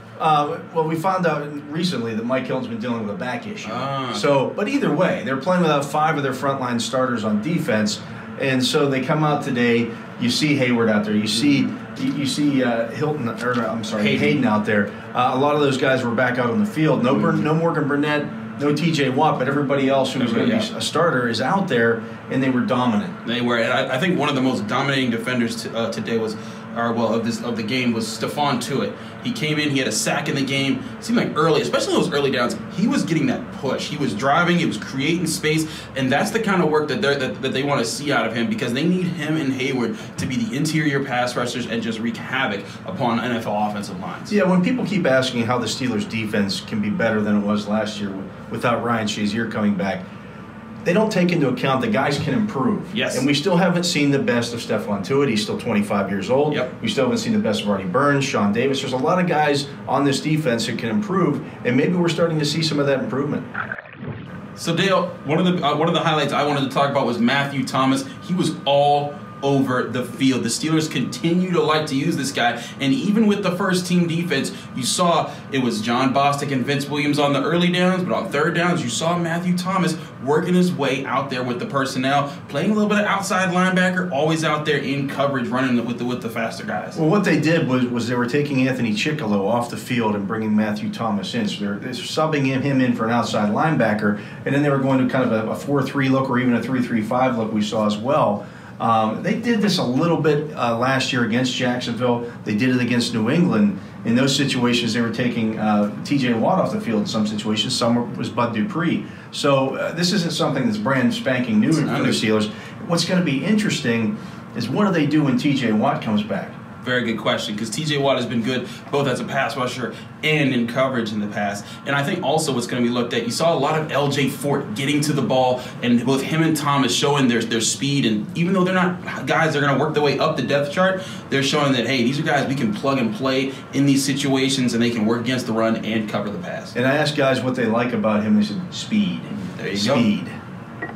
Uh, well, we found out recently that Mike Hilton's been dealing with a back issue. Ah. So, but either way, they're playing without five of their frontline starters on defense, and so they come out today. You see Hayward out there. You see you, you see uh, Hilton, or I'm sorry, Haden, Haden out there. Uh, a lot of those guys were back out on the field. No, mm-hmm. no Morgan Burnett, no T.J. Watt, but everybody else who was going to be a starter is out there, and they were dominant. They were, and I, I think one of the most dominating defenders t- uh, today was or well of this of the game was Stephon Tuitt. He came in, he had a sack in the game. It seemed like early, especially those early downs, he was getting that push. He was driving, he was creating space, and that's the kind of work that that, that they want to see out of him because they need him and Hayward to be the interior pass rushers and just wreak havoc upon NFL offensive lines. Yeah, when people keep asking how the Steelers defense can be better than it was last year without Ryan Shazier coming back, they don't take into account the guys can improve. Yes. And we still haven't seen the best of Stephon Tuitt. He's still 25 years old. Yep. We still haven't seen the best of Artie Burns, Sean Davis. There's a lot of guys on this defense that can improve, and maybe we're starting to see some of that improvement. So Dale, one of the uh, one of the highlights I wanted to talk about was Matthew Thomas. He was all over the field. The Steelers continue to like to use this guy, and even with the first team defense, you saw it was Jon Bostic and Vince Williams on the early downs, but on third downs, you saw Matthew Thomas working his way out there with the personnel, playing a little bit of outside linebacker, always out there in coverage, running with the with the faster guys. Well, what they did was was they were taking Anthony Chickillo off the field and bringing Matthew Thomas in. So they're, they're subbing him, him in for an outside linebacker, and then they were going to kind of a, a four-three look or even a three-three-five look we saw as well. Um, they did this a little bit uh, last year against Jacksonville. They did it against New England. In those situations, they were taking uh, T.J. Watt off the field in some situations. Some was Bud Dupree. So uh, this isn't something that's brand spanking new for the Steelers. What's going to be interesting is what do they do when T.J. Watt comes back? Very good question because TJ Watt has been good both as a pass rusher and in coverage in the past. And I think also what's going to be looked at, you saw a lot of LJ Fort getting to the ball and both him and Thomas showing their, their speed. And even though they're not guys that are going to work their way up the depth chart, they're showing that, hey, these are guys we can plug and play in these situations and they can work against the run and cover the pass. And I asked guys what they like about him. They said speed. There you speed. go.